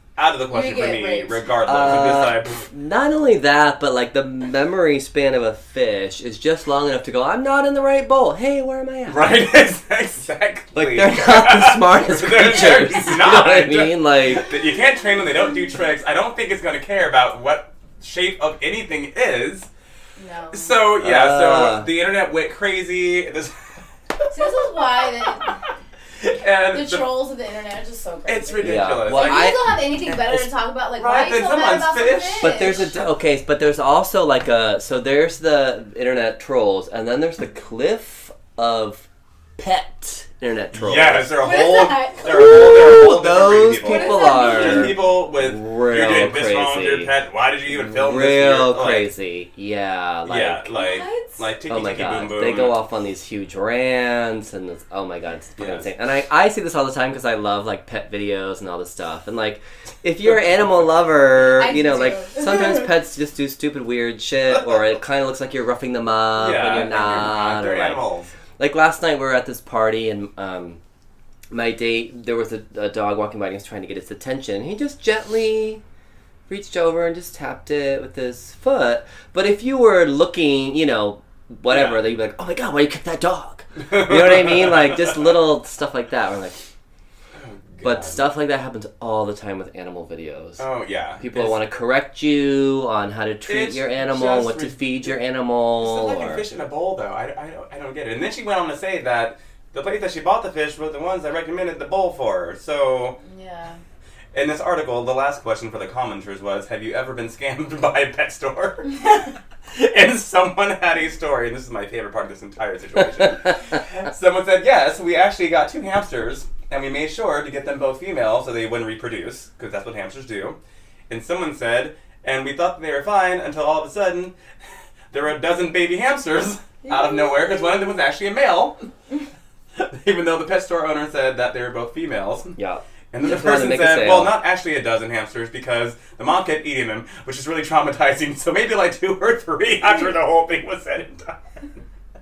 out of the question for me, raped. regardless. Uh, I'm like, Not only that, but like the memory span of a fish is just long enough to go. I'm not in the right bowl. Hey, where am I at? right? exactly. Like they're not the smartest They're- they're creatures. you know what I mean? Like you can't train them. They don't do tricks. I don't think it's going to care about what shape of anything is. No. So yeah, Ah. so the internet went crazy. This See, this is why and the, the the- trolls of the internet are just so crazy. it's ridiculous. Well, Like, I- you don't have anything better to talk about. Like, Right, why are you then so mad about some fish. fish? But there's a okay, but there's also like a so there's the internet trolls, and then there's the cliff of pet internet trolls. Yes, there are a What is whole, that? there are a whole, there are a whole different Those breed of people What does that are mean? There's people with real you're doing this wrong with your crazy. pet. Why did you even film this? real You're, like, crazy. yeah, like yeah, like What? like tiki Oh my tiki god, boom boom. they go off on these huge rants, and it's, oh my god, it's fucking Yes. insane. And I, I see this all the time because I love like pet videos and all this stuff. And like, if you're an animal lover, I you know, do like too. sometimes pets just do stupid weird shit, or it kind of looks like you're roughing them up yeah, when you're and not. They're or, like, animals. Like last night we were at this party and um, my date there was a, a dog walking by and he was trying to get its attention. He just gently reached over and just tapped it with his foot. But if you were looking, you know, whatever, Yeah. then you'd be like, "Oh my god, why you kick that dog?" You know what I mean? Like just little stuff like that. We're like, but stuff like that happens all the time with animal videos. Oh yeah. People It's- want to correct you on how to treat your animal, just what to feed your It's animal. not like or- a fish in a bowl, though. I, I, don't, I don't get it. And then she went on to say that the place that she bought the fish was the ones I recommended the bowl for. Her. So, Yeah. in this article, the last question for the commenters was Have you ever been scammed by a pet store? and someone had a story, and this is my favorite part of this entire situation. someone said, Yes, we actually got two hamsters, and we made sure to get them both female so they wouldn't reproduce, because that's what hamsters do. And someone said, And we thought they were fine until all of a sudden there were a dozen baby hamsters out of nowhere, because one of them was actually a male. Even though the pet store owner said that they were both females. yeah. And then the Just wanted to person make a said, sale. well, not actually a dozen hamsters because the mom kept eating them, which is really traumatizing. So maybe like two or three after the whole thing was said and done.